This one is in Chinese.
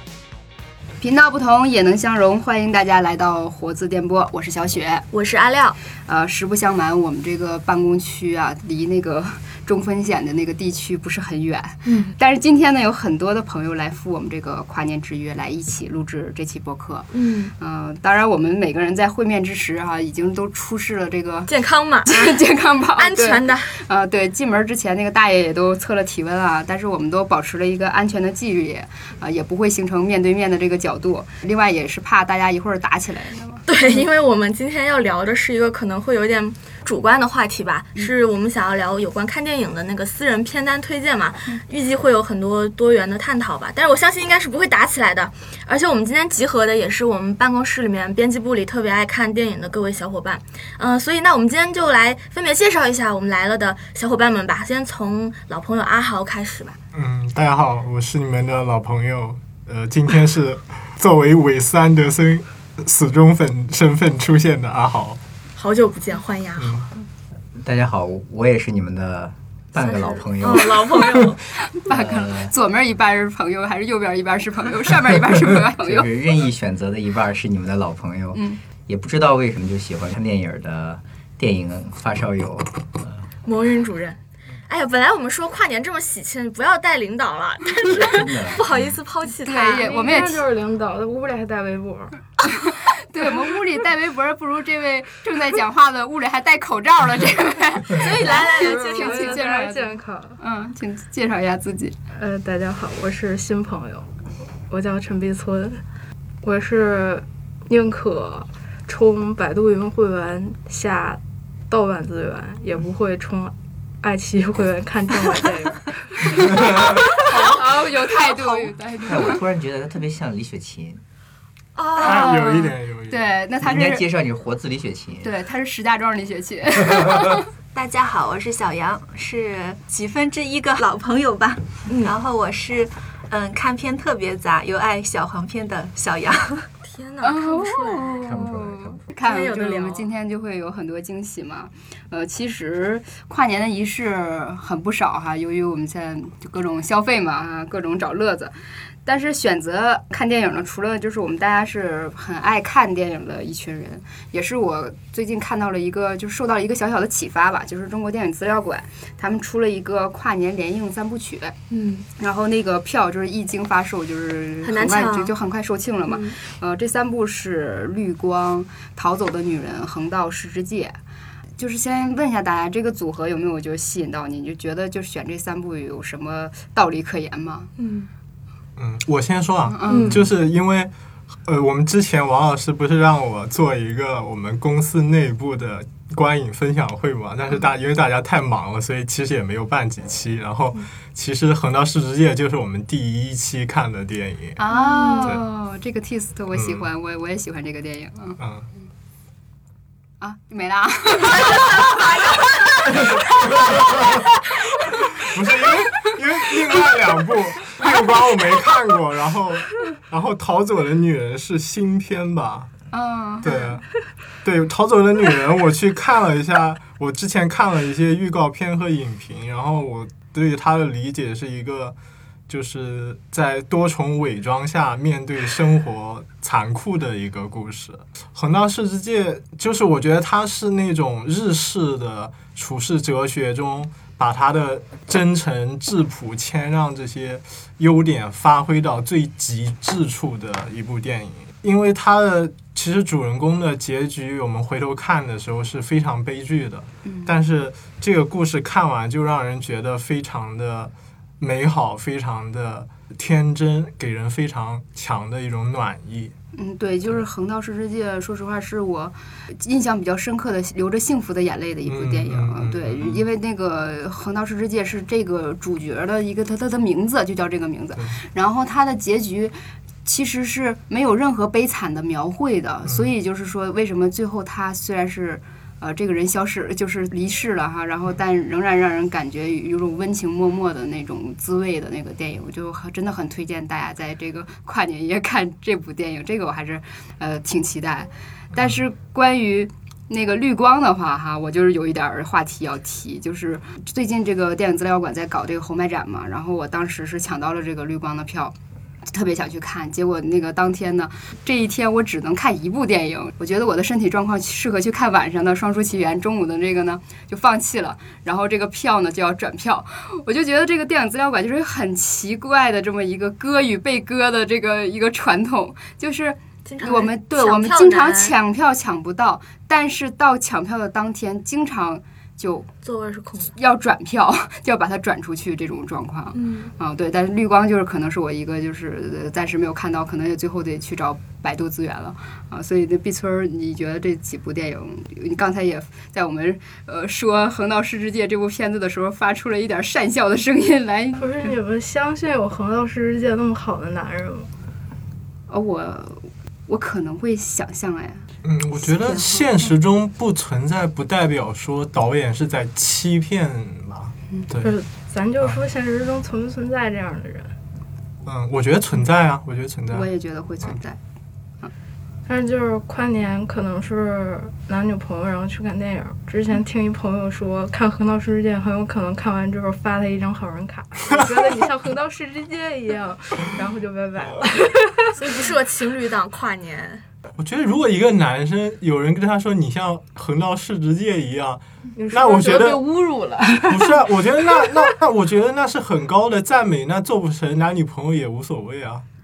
频道不同也能相融，欢迎大家来到活字电波，我是小雪，我是阿廖。呃，实不相瞒，我们这个办公区啊，离那个。中风险的那个地区不是很远，嗯，但是今天呢，有很多的朋友来赴我们这个跨年之约，来一起录制这期播客，嗯。嗯，当然我们每个人在会面之时哈，已经都出示了这个健康码、健康宝、安全的，呃，对，进门之前那个大爷也都测了体温啊，但是我们都保持了一个安全的距离，啊，也不会形成面对面的这个角度，另外也是怕大家一会儿打起来？对，因为我们今天要聊的是一个可能会有点主观的话题吧，是我们想要聊有关看电影的那个私人片单推荐嘛，预计会有很多多元的探讨吧。但是我相信应该是不会打起来的，而且我们今天集合的也是我们办公室里面编辑部里特别爱看电影的各位小伙伴，嗯，所以那我们今天就来分别介绍一下我们来了的小伙伴们吧。先从老朋友阿豪开始吧。嗯，大家好，我是你们的老朋友，呃，今天是作为韦斯安德森。死忠粉身份出现的阿豪，好久不见，欢迎阿豪。大家好，我也是你们的半个老朋友，老朋友，半个左面一半是朋友，还是右边一半是朋友，上面一半是朋友？就是任意选择的一半是你们的老朋友。嗯，也不知道为什么就喜欢看电影的电影发烧友，魔人主任。哎呀，本来我们说跨年这么喜庆，不要带领导了，但是不好意思抛弃他。对，我们也就是领导，屋里还带围脖。对，我们屋里戴围脖，不如这位正在讲话的屋里还戴口罩的这位。所以来来来，介绍请介绍健康。嗯，请介绍一下自己。呃，大家好，我是新朋友，我叫陈碧村，我是宁可充百度云会员下盗版资源，也不会充。爱奇艺会员看正版电影，好有态度，有态度。我突然觉得他特别像李雪琴，啊，有一点，有一点。对，那他应该介绍你是活字李雪琴。对，他是石家庄李雪琴。大家好，我是小杨，是几分之一个老朋友吧。嗯然后我是，嗯，看片特别杂又爱小黄片的小杨。天哪，看不出来，看不出来，看不出来。就是我们今天就会有很多惊喜嘛。呃，其实跨年的仪式很不少哈，由于我们现在就各种消费嘛，各种找乐子。但是选择看电影呢，除了就是我们大家是很爱看电影的一群人，也是我最近看到了一个，就受到一个小小的启发吧，就是中国电影资料馆他们出了一个跨年联映三部曲，嗯，然后那个票就是一经发售就是很快就就很快售罄了嘛，呃，这三部是《绿光》《逃走的女人》《横道世之介》，就是先问一下大家，这个组合有没有就吸引到你？你就觉得就选这三部有什么道理可言吗？嗯。嗯，我先说啊，嗯就是因为呃，我们之前王老师不是让我做一个我们公司内部的观影分享会嘛？但是大因为大家太忙了，所以其实也没有办几期。然后其实《横道世之介》就是我们第一期看的电影。哦，这个 taste 我喜欢，我我也喜欢这个电影。嗯嗯，啊，没啦。不是因为因为另外两部《绿光》我没看过，然后然后《逃走的女人》是新片吧？嗯，对对，《逃走的女人》我去看了一下，我之前看了一些预告片和影评，然后我对于它的理解是一个。就是在多重伪装下面对生活残酷的一个故事，《横道世之介》就是我觉得它是那种日式的处世哲学中，把他的真诚、质朴、谦让这些优点发挥到最极致处的一部电影。因为他的其实主人公的结局，我们回头看的时候是非常悲剧的，但是这个故事看完就让人觉得非常的。美好，非常的天真，给人非常强的一种暖意。嗯，对，就是《横道世之界》，说实话是我印象比较深刻的，流着幸福的眼泪的一部电影。对，因为那个《横道世之界》是这个主角的一个，他他的名字就叫这个名字。然后他的结局其实是没有任何悲惨的描绘的，所以就是说，为什么最后他虽然是。呃，这个人消失就是离世了哈，然后但仍然让人感觉有种温情脉脉的那种滋味的那个电影，我就真的很推荐大家在这个跨年夜看这部电影，这个我还是呃挺期待。但是关于那个绿光的话哈，我就是有一点话题要提，就是最近这个电影资料馆在搞这个红麦展嘛，然后我当时是抢到了这个绿光的票。特别想去看，结果那个当天呢，这一天我只能看一部电影。我觉得我的身体状况适合去看晚上的《双姝奇缘》，中午的这个呢就放弃了。然后这个票呢就要转票，我就觉得这个电影资料馆就是很奇怪的这么一个割与被割的这个一个传统，就是我们对我们经常抢票抢不到，但是到抢票的当天经常。就座位是空的，要转票 就要把它转出去，这种状况。嗯，啊，对，但是绿光就是可能是我一个就是暂时没有看到，可能也最后得去找百度资源了啊。所以这碧村，你觉得这几部电影，你刚才也在我们呃说《横道世之介》这部片子的时候，发出了一点讪笑的声音来。不是你们相信有横道世之介那么好的男人吗？呃，我我可能会想象哎。嗯，我觉得现实中不存在，不代表说导演是在欺骗吧？对，就是咱就说现实中存不存在这样的人？嗯，我觉得存在啊，我觉得存在。我也觉得会存在。嗯，但是就是跨年可能是男女朋友然后去看电影。之前听一朋友说，看《横道世之介》很有可能看完之后发他一张好人卡，我觉得你像横道世之介一样，然后就拜拜了。所以不适合情侣档跨年。我觉得，如果一个男生有人跟他说你像横道世之介一样，那我觉得被侮辱了。不是，我觉得那那那，我觉得那是很高的赞美。那做不成男女朋友也无所谓啊。